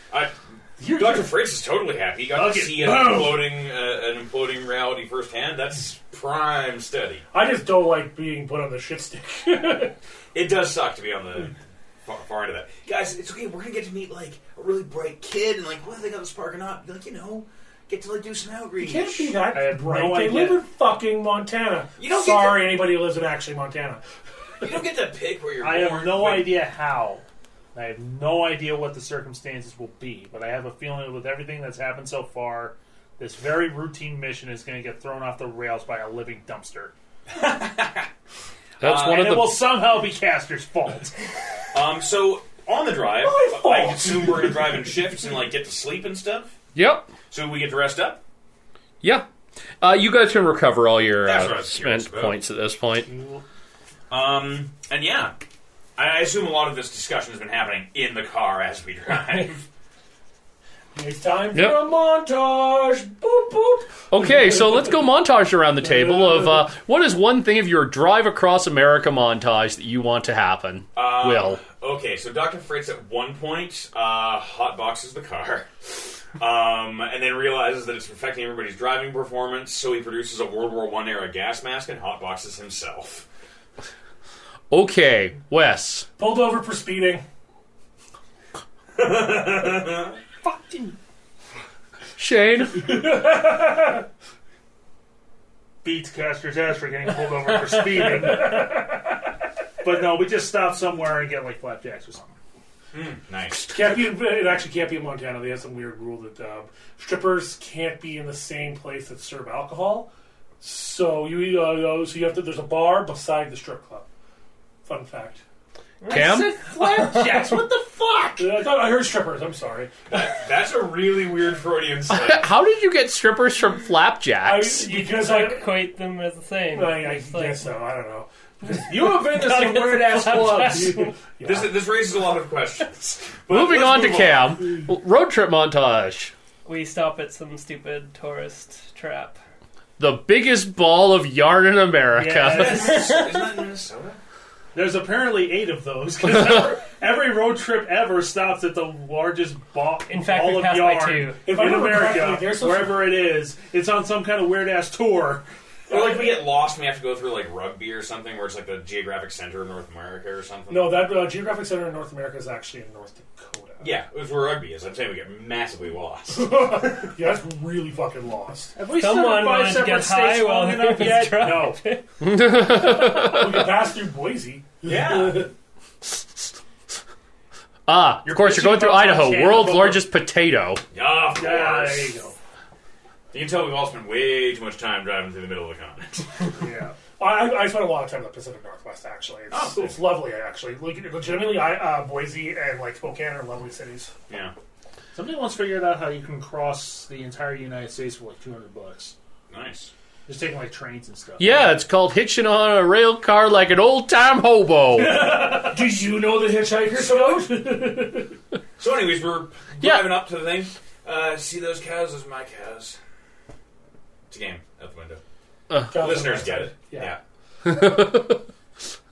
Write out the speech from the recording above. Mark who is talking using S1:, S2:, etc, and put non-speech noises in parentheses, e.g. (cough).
S1: I, Dr. Fritz is totally happy. He got
S2: Okay,
S1: to see an
S2: boom.
S1: imploding, uh, an imploding reality firsthand. That's prime study.
S3: (laughs) I just don't like being put on the shit stick. (laughs)
S1: It does suck to be on the far, far end of that. Guys, it's okay. We're gonna get to meet like a really bright kid, and like whether they got this park or not, like you know, get to like do some outreach.
S3: Can't be that
S2: I have no
S3: bright. they
S2: idea.
S3: live in fucking Montana.
S1: You don't get
S3: Sorry, anybody who lives in actually Montana.
S1: You don't get to pick where you're.
S2: I have
S1: born.
S2: no
S1: Wait,
S2: idea how. I have no idea what the circumstances will be, but I have a feeling with everything that's happened so far, this very routine mission is going to get thrown off the rails by a living dumpster.
S4: That's one
S2: And
S4: of
S2: it will
S4: the.
S2: somehow be Caster's fault.
S1: Um, so on the drive,
S3: My fault.
S1: I assume we're gonna drive in shifts and like get to sleep and stuff.
S4: Yep.
S1: So we get to rest up.
S4: Yeah. Uh, you guys can recover all your
S1: That's what I
S4: uh,
S1: was curious
S4: spent
S1: about.
S4: points at this point.
S1: Um, and yeah, I I assume a lot of this discussion has been happening in the car as we drive.
S3: It's time
S4: Yep.
S3: for a montage. Boop boop.
S4: Okay, so let's go montage around the table of uh, what is one thing of your drive across America montage that you want to happen?
S1: Uh,
S4: Will.
S1: Okay, so Dr. Fritz at one point uh, hotboxes the car. (laughs) Um, and then realizes that it's affecting everybody's driving performance, so he produces a World War One era gas mask and hotboxes himself.
S4: Okay, Wes.
S3: Pulled over for speeding.
S4: Shane.
S2: Beats Caster's ass for getting pulled over for speeding. but no, we just stop somewhere and get like flapjacks or something.
S1: Nice.
S3: Can't be. It actually can't be in Montana. They have some weird rule that uh, strippers can't be in the same place that serve alcohol. So you uh, so you have to. There's a bar beside the strip club. Fun fact.
S4: Cam?
S3: Yes. what the fuck? I thought I heard strippers. I'm sorry.
S1: That's a really weird Freudian (laughs) slip.
S4: How did you get strippers from
S3: I,
S4: flapjacks?
S3: because
S5: I
S3: I,
S5: equate them as the same.
S3: I, I
S5: It's like-
S3: guess so. I don't know.
S1: (laughs) You have
S3: (laughs)
S1: been to some weird ass clubs. This, this raises a lot of questions. (laughs) But
S4: Moving
S1: let's
S4: on to
S1: move
S4: Cam. Road trip montage.
S5: we stop at some stupid tourist trap.
S4: The biggest ball of yarn in America.
S2: Yes.
S1: Isn't that in Minnesota?
S2: There's apparently eight of those
S3: (laughs)
S2: because every, every road trip ever stops at the largest ball,
S5: In fact, we
S2: ball of
S5: passed by
S2: yarn
S5: two.
S3: If I
S2: in
S3: remember
S2: America,
S3: correctly, there's some-
S2: wherever it is. It's on some kind of weird ass tour.
S1: Or like we get lost and we have to go through like rugby or something, where it's like the geographic center of North America or something.
S3: No, that uh, geographic center in North America is actually in North Dakota.
S1: Yeah, it's where rugby is. I'm saying we get massively lost. (laughs)
S3: Yeah, that's really fucking lost.
S2: Have we
S5: Someone
S2: stood by
S5: wanted to
S2: separate
S5: get
S2: states
S5: high while (laughs)
S2: long
S5: he
S2: enough
S5: was
S2: yet?
S5: drunk.
S2: No.
S3: (laughs) we could pass through Boise. (laughs)
S1: yeah.
S4: Ah, of course, you're going through
S2: bitching about
S4: Idaho,
S2: Montana,
S4: world's
S2: but-
S4: largest potato.
S1: Yeah, of
S2: Yeah, there
S1: course.
S2: you go.
S1: You can tell we've all spent way too much time driving through the middle of the continent.
S2: Yeah.
S3: I, I spent a lot of time in the Pacific Northwest. Actually, it's,
S1: Oh, cool.
S3: it's lovely. Actually, like legitimately, I, uh, Boise and like Spokane are lovely cities.
S1: yeah.
S2: Somebody once figured out how you can cross the entire United States for like 200 bucks.
S1: Nice.
S2: Just taking like trains and stuff.
S4: Yeah, it's called hitching on a rail car like an old time
S2: (laughs)
S4: hobo.
S3: Do you know the Hitchhiker's (laughs) Note?
S1: So, anyways, we're
S4: Yeah.
S1: driving up to the thing. Uh, see those cows? Those are my cows. It's a game out the window. Listeners get it.
S3: Yeah.
S1: yeah.